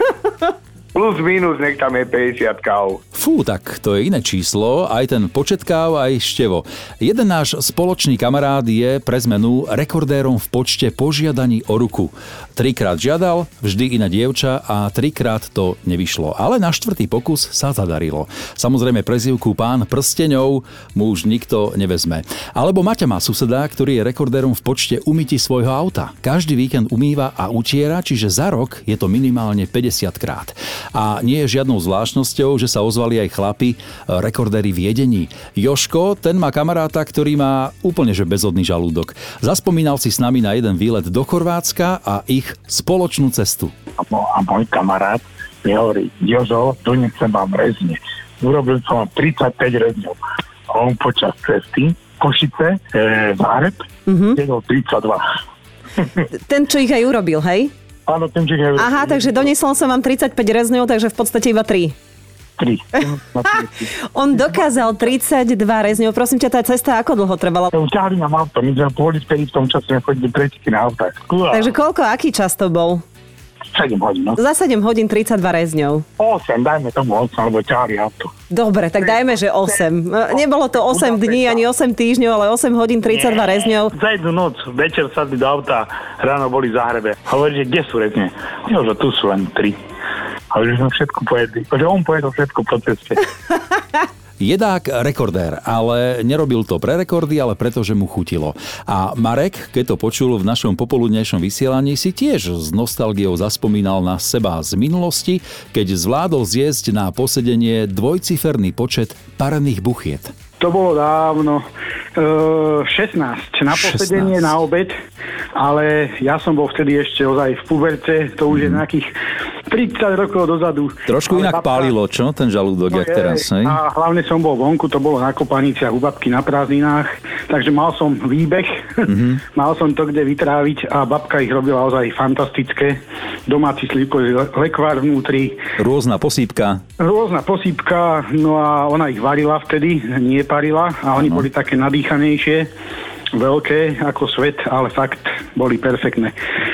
Plus minus, nech tam je 50 káv. Fú, tak to je iné číslo, aj ten počet káv, aj števo. Jeden náš spoločný kamarát je pre zmenu rekordérom v počte požiadaní o ruku. Trikrát žiadal, vždy iná dievča a trikrát to nevyšlo. Ale na štvrtý pokus sa zadarilo. Samozrejme prezivku pán prsteňov mu už nikto nevezme. Alebo Maťa má suseda, ktorý je rekordérom v počte umytí svojho auta. Každý víkend umýva a utiera, čiže za rok je to minimálne 50 krát. A nie je žiadnou zvláštnosťou, že sa ozvali aj chlapi, e, rekordéri v jedení. Joško, ten má kamaráta, ktorý má úplne že bezodný žalúdok. Zaspomínal si s nami na jeden výlet do Chorvátska a ich spoločnú cestu. No a, mo, a môj kamarát mi hovorí, Jozo, donesem vám rezne. urobil som 35 rezňov. A on počas cesty Košice, e, Záreb, Mhm. mm-hmm. 32. Ten, čo ich aj urobil, hej? Áno, ten že je Aha, takže doniesol som vám 35 rezňov, takže v podstate iba 3. 3. Na On dokázal 32 rezňov. Prosím ťa, tá cesta ako dlho trvala? Ťahali nám auto, my sme boli vtedy v tom čase, sme chodili preteky na autách. Takže koľko, aký čas to bol? 7 hodín, no. Za 7 hodín 32 rezňov. 8, dajme tomu 8, lebo ťahali auto. Dobre, tak dajme, že 8. Nebolo to 8 dní ani 8 týždňov, ale 8 hodín 32 rezňov. Za jednu noc, večer sadli do auta, ráno boli v Zahrebe. Hovorí, že kde sú rezne? Jo, že tu sú len tri. A že sme všetko pojedli. Že on pojedol všetko po ceste. Jedák rekordér, ale nerobil to pre rekordy, ale preto, že mu chutilo. A Marek, keď to počul v našom popoludnejšom vysielaní, si tiež s nostalgiou zaspomínal na seba z minulosti, keď zvládol zjesť na posedenie dvojciferný počet parených buchiet. To bolo dávno, e, 16, na 16. posedenie, na obed, ale ja som bol vtedy ešte ozaj v puberte, to už je nejakých 30 rokov dozadu. Mhm. Trošku Ale inak babka- pálilo, čo? Ten žalúdok, jak Hej, teraz, hej? A hlavne som bol vonku, to bolo na kopaniciach u babky na prázdninách, takže mal som výbeh, Mhm. mm-hmm. mal som to kde vytráviť a babka ich robila ozaj fantastické. Domáci slivkový le- lekvár vnútri, Rôzna posýpka. Rôzna posypka, no a ona ich varila vtedy, nie parila a oni boli také nadýchanejšie, veľké ako svet, ale fakt boli perfektné.